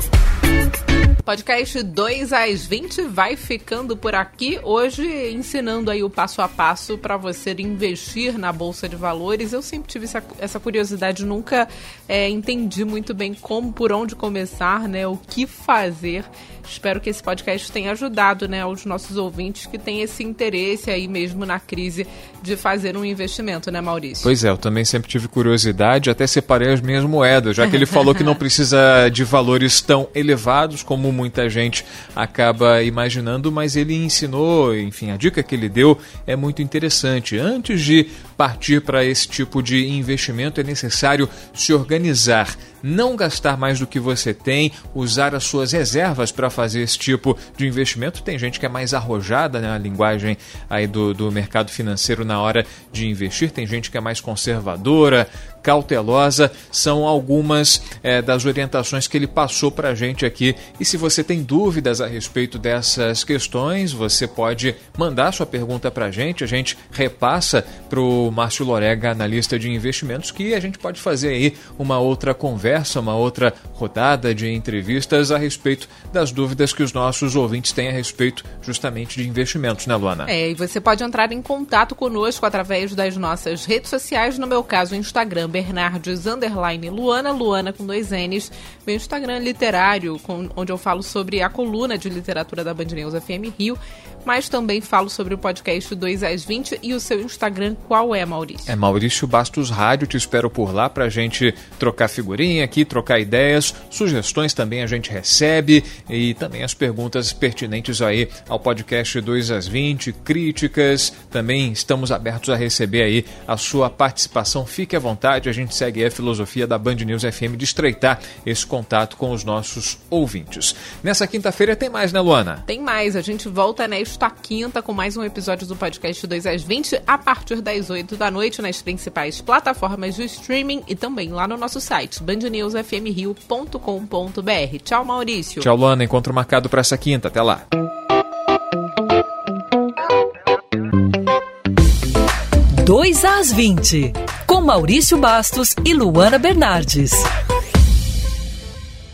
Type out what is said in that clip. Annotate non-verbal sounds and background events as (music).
Podcast 2 às 20 vai ficando por aqui. Hoje ensinando aí o passo a passo para você investir na Bolsa de Valores. Eu sempre tive essa, essa curiosidade, nunca é, entendi muito bem como, por onde começar, né? O que fazer. Espero que esse podcast tenha ajudado né, aos nossos ouvintes que têm esse interesse aí mesmo na crise de fazer um investimento, né, Maurício? Pois é, eu também sempre tive curiosidade, até separei as minhas moedas, já que ele falou que não (laughs) precisa de valores tão elevados como muita gente acaba imaginando, mas ele ensinou, enfim, a dica que ele deu é muito interessante. Antes de partir para esse tipo de investimento, é necessário se organizar, não gastar mais do que você tem, usar as suas reservas para fazer esse tipo de investimento. Tem gente que é mais arrojada, né, a linguagem aí do, do mercado financeiro na hora de investir, tem gente que é mais conservadora, cautelosa, são algumas é, das orientações que ele passou para a gente aqui. E se você tem dúvidas a respeito dessas questões, você pode mandar sua pergunta para a gente, a gente repassa para o Márcio Lorega, analista de investimentos, que a gente pode fazer aí uma outra conversa, uma outra rodada de entrevistas a respeito das dúvidas que os nossos ouvintes têm a respeito justamente de investimentos, né, Luana? É, e você pode entrar em contato conosco através das nossas redes sociais, no meu caso, o Instagram Bernardes underline Luana, Luana com dois N's, meu Instagram literário, com, onde eu falo sobre a coluna de literatura da Band News FM Rio, mas também falo sobre o podcast 2 às 20 e o seu Instagram qual é, Maurício? É Maurício Bastos Rádio, te espero por lá pra gente trocar figurinha aqui, trocar ideias, sugestões também a gente recebe e também as perguntas pertinentes aí ao podcast 2 às 20, críticas, também estamos abertos a receber aí a sua participação, fique à vontade a gente segue a filosofia da Band News FM de estreitar esse contato com os nossos ouvintes. Nessa quinta-feira tem mais, né, Luana? Tem mais. A gente volta nesta quinta com mais um episódio do podcast 2 às 20 a partir das 8 da noite nas principais plataformas de streaming e também lá no nosso site bandnewsfmrio.com.br. Tchau, Maurício. Tchau, Luana. Encontro marcado para essa quinta. Até lá. Dois às 20 com Maurício Bastos e Luana Bernardes.